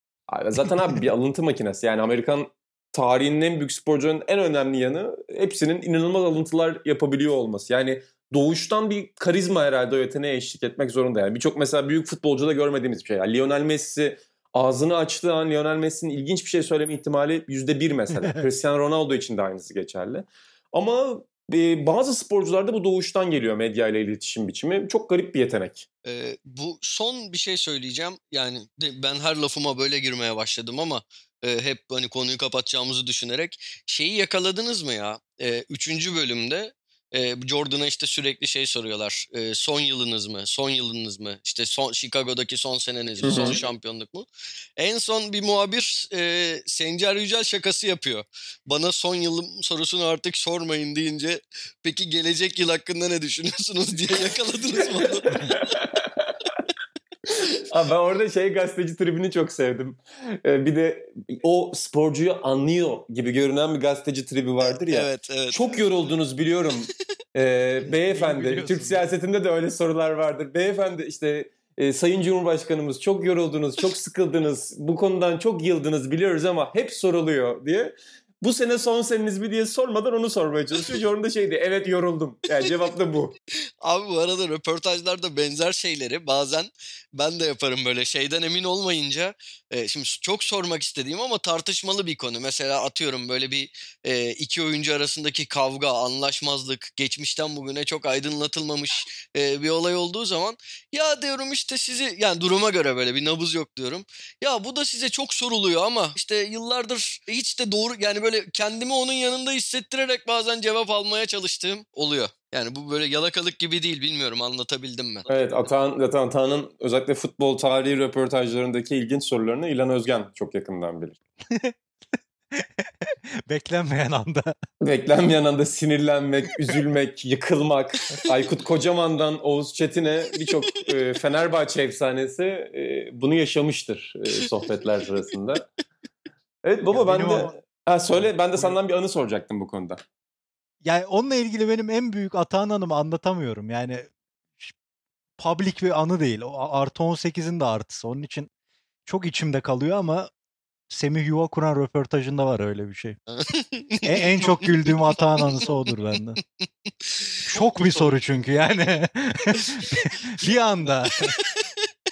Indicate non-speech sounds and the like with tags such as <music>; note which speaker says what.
Speaker 1: Abi zaten abi bir <laughs> alıntı makinesi. Yani Amerikan tarihinin en büyük sporcunun en önemli yanı hepsinin inanılmaz alıntılar yapabiliyor olması. Yani doğuştan bir karizma herhalde o yeteneğe eşlik etmek zorunda. Yani birçok mesela büyük futbolcuda görmediğimiz bir şey. Yani Lionel Messi ağzını açtığı an Lionel Messi'nin ilginç bir şey söyleme ihtimali yüzde bir mesela. <laughs> Cristiano Ronaldo için de aynısı geçerli. Ama e, bazı sporcularda bu doğuştan geliyor medya ile iletişim biçimi. Çok garip bir yetenek.
Speaker 2: Ee, bu son bir şey söyleyeceğim. Yani ben her lafıma böyle girmeye başladım ama e, hep hani konuyu kapatacağımızı düşünerek şeyi yakaladınız mı ya? E, üçüncü bölümde e, Jordan'a işte sürekli şey soruyorlar. E, son yılınız mı? Son yılınız mı? İşte son Chicago'daki son seneniz mi? Son şampiyonluk mu? En son bir muhabir e, Sencer Yücel şakası yapıyor. Bana son yılım sorusunu artık sormayın deyince peki gelecek yıl hakkında ne düşünüyorsunuz diye yakaladınız mı? <laughs> <laughs>
Speaker 1: Abi ben orada şey gazeteci tribini çok sevdim. Ee, bir de o sporcuyu anlıyor gibi görünen bir gazeteci tribi vardır ya.
Speaker 2: Evet evet.
Speaker 1: Çok yoruldunuz biliyorum. Ee, <laughs> beyefendi. Türk siyasetinde de öyle sorular vardır. Beyefendi işte e, Sayın Cumhurbaşkanımız çok yoruldunuz, çok sıkıldınız, bu konudan çok yıldınız biliyoruz ama hep soruluyor diye. Bu sene son seneniz mi diye sormadan onu sormaya çalışıyor. Yorum da şeydi evet yoruldum. Yani cevap da bu. <laughs>
Speaker 2: Abi bu arada röportajlarda benzer şeyleri bazen ben de yaparım böyle şeyden emin olmayınca. E, şimdi çok sormak istediğim ama tartışmalı bir konu. Mesela atıyorum böyle bir e, iki oyuncu arasındaki kavga, anlaşmazlık, geçmişten bugüne çok aydınlatılmamış e, bir olay olduğu zaman ya diyorum işte sizi yani duruma göre böyle bir nabız yok diyorum. Ya bu da size çok soruluyor ama işte yıllardır hiç de doğru yani böyle kendimi onun yanında hissettirerek bazen cevap almaya çalıştığım oluyor. Yani bu böyle yalakalık gibi değil bilmiyorum anlatabildim mi?
Speaker 1: Evet Atan, zaten Atan'ın özellikle futbol tarihi röportajlarındaki ilginç sorularını İlan Özgen çok yakından bilir. <laughs>
Speaker 3: Beklenmeyen anda.
Speaker 1: Beklenmeyen anda sinirlenmek, üzülmek, <laughs> yıkılmak. Aykut Kocaman'dan Oğuz Çetin'e birçok e, Fenerbahçe efsanesi e, bunu yaşamıştır e, sohbetler sırasında. Evet baba
Speaker 3: Ya
Speaker 1: ben de...
Speaker 3: o-
Speaker 1: Ha, söyle ben de senden bir anı soracaktım bu konuda.
Speaker 3: Yani onunla ilgili benim en büyük Atahan Hanım'ı anlatamıyorum. Yani public bir anı değil. O artı 18'in de artısı. Onun için çok içimde kalıyor ama Semih Yuva kuran röportajında var öyle bir şey. E- <laughs> en çok güldüğüm Atahan anısı odur bende. Çok bir soru çünkü yani. <laughs> <laughs> bir anda.